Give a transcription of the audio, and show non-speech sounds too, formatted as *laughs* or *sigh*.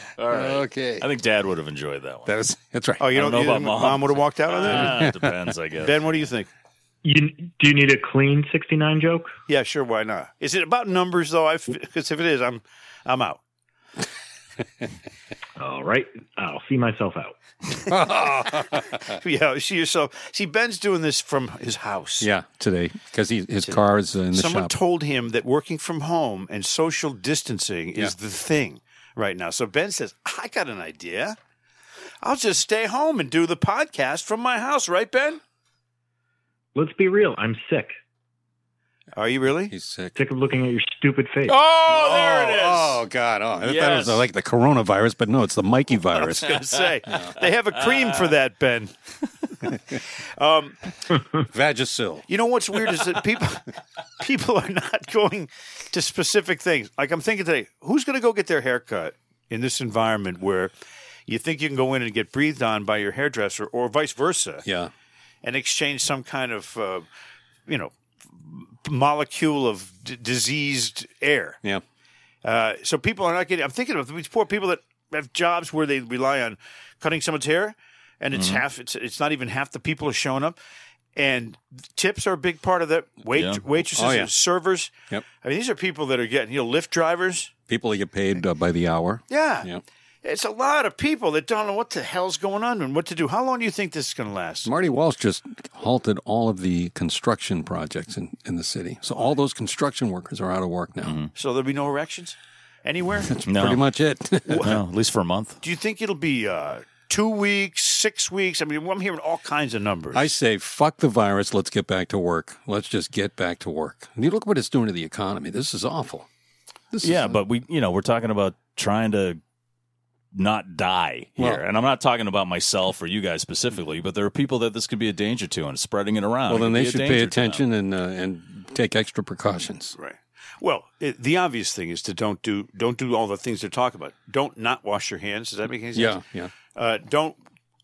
Okay, I think Dad would have enjoyed that one. that is that's right. Oh, you I don't know about mom. would have walked out on that? Ah, depends, I guess. ben, what do you think? You- do you need a clean 69 joke? Yeah, sure. Why not? Is it about numbers though? I because if it is, I'm I'm out. All right. I'll see myself out. Uh, *laughs* Yeah, see yourself. See, Ben's doing this from his house. yeah, today because his car is in the Someone shop. told him that working from home and social distancing is the thing right now. So Ben says, "I got an idea. I'll just stay home and do the podcast from my house." Right, Ben? Let's be real. I'm sick. Are you really? He's sick. Sick of looking at your stupid face. Oh, there it is. Oh God! Oh, I thought it Yes. was uh, like the coronavirus, but no, it's *laughs* the Mikey virus. I was gonna *laughs* say they have a cream for that, Ben. um, Vagisil. You know what's weird is that people *laughs* people are not going to specific things. Like I'm thinking today, who's going to go get their hair cut in this environment where you think you can go in and get breathed on by your hairdresser or vice versa Yeah. and exchange some kind of uh, you know molecule of d- diseased air. Yeah. Uh, so people are not getting. I'm thinking of these poor people that have jobs where they rely on cutting someone's hair, and Mm-hmm. it's half. It's it's not even half the people are showing up, and tips are a big part of that. Wait Yeah. waitresses, Oh, yeah. and servers. Yep. I mean, these are people that are getting you know Lyft drivers. People that get paid uh, by the hour. Yeah. Yeah. It's a lot of people that don't know what the hell's going on and what to do. How long do you think this is going to last? Marty Walsh just halted all of the construction projects in, in the city. So all those construction workers are out of work now. So there'll be no erections *laughs* anywhere. Mm-hmm. no, Pretty much it. *laughs* no, at least for a month. do you think it'll be uh, two weeks, six weeks? I mean, I'm hearing all kinds of numbers. I say, fuck the virus. Let's get back to work. Let's just get back to work. And you look what it's doing to the economy. This is awful. This *laughs* Yeah, is, but we, you know, we're talking about trying to not die here, Well- and I'm not talking about myself or you guys specifically, but there are people that this could be a danger to, and it's spreading it around. well, It then could they be a should pay danger to them. attention and uh, and take extra precautions. Right. Well, it, the obvious thing is to don't do don't do all the things they're talking about. Don't not wash your hands. Does that make any sense? Yeah, yeah. Uh, don't